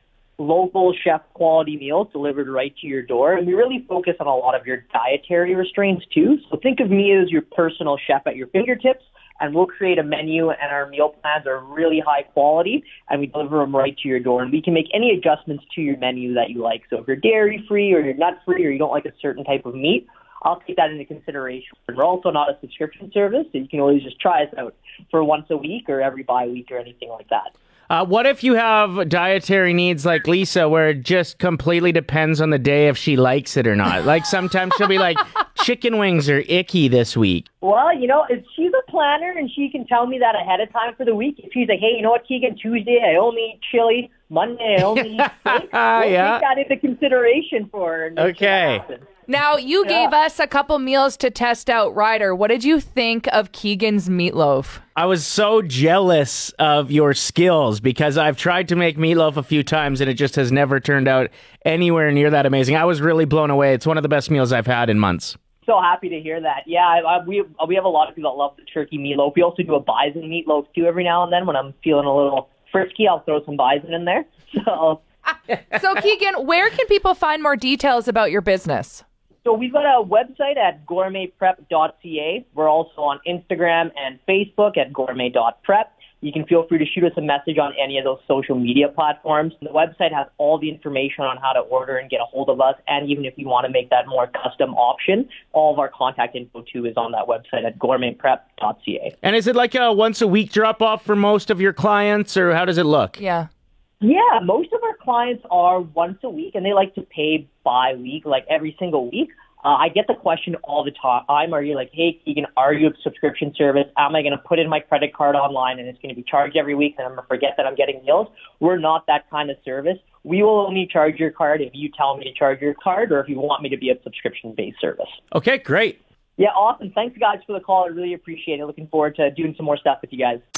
local chef quality meals delivered right to your door. And we really focus on a lot of your dietary restraints too. So think of me as your personal chef at your fingertips and we'll create a menu and our meal plans are really high quality and we deliver them right to your door and we can make any adjustments to your menu that you like. So if you're dairy free or you're nut free or you don't like a certain type of meat, I'll take that into consideration. We're also not a subscription service, so you can always just try us out for once a week or every bi week or anything like that. Uh, what if you have dietary needs like Lisa, where it just completely depends on the day if she likes it or not? Like sometimes she'll be like, chicken wings are icky this week. Well, you know, if she's a planner and she can tell me that ahead of time for the week, if she's like, hey, you know what, Keegan, Tuesday I only eat chili, Monday I only eat steak, we'll Yeah. take that into consideration for her. and make sure that Okay. happens. Now, you gave us a couple meals to test out Ryder. What did you think of Keegan's meatloaf? I was so jealous of your skills because I've tried to make meatloaf a few times and it just has never turned out anywhere near that amazing. I was really blown away. It's one of the best meals I've had in months. So happy to hear that. Yeah, I, I, we we have a lot of people that love the turkey meatloaf. We also do a bison meatloaf too every now and then. When I'm feeling a little frisky, I'll throw some bison in there. So So, Keegan, where can people find more details about your business? So we've got a website at gourmetprep.ca. We're also on Instagram and Facebook at gourmet.prep. You can feel free to shoot us a message on any of those social media platforms. The website has all the information on how to order and get a hold of us. And even if you want to make that more custom option, all of our contact info too is on that website at gourmetprep.ca. And is it like a once a week drop off for most of your clients or how does it look? Yeah. Yeah, most of our clients are once a week, and they like to pay by week, like every single week. Uh, I get the question all the time. Are you like, hey, Keegan, are you a subscription service? Am I going to put in my credit card online and it's going to be charged every week and I'm going to forget that I'm getting meals? We're not that kind of service. We will only charge your card if you tell me to charge your card or if you want me to be a subscription based service. Okay, great. Yeah, awesome. Thanks, guys, for the call. I really appreciate it. Looking forward to doing some more stuff with you guys.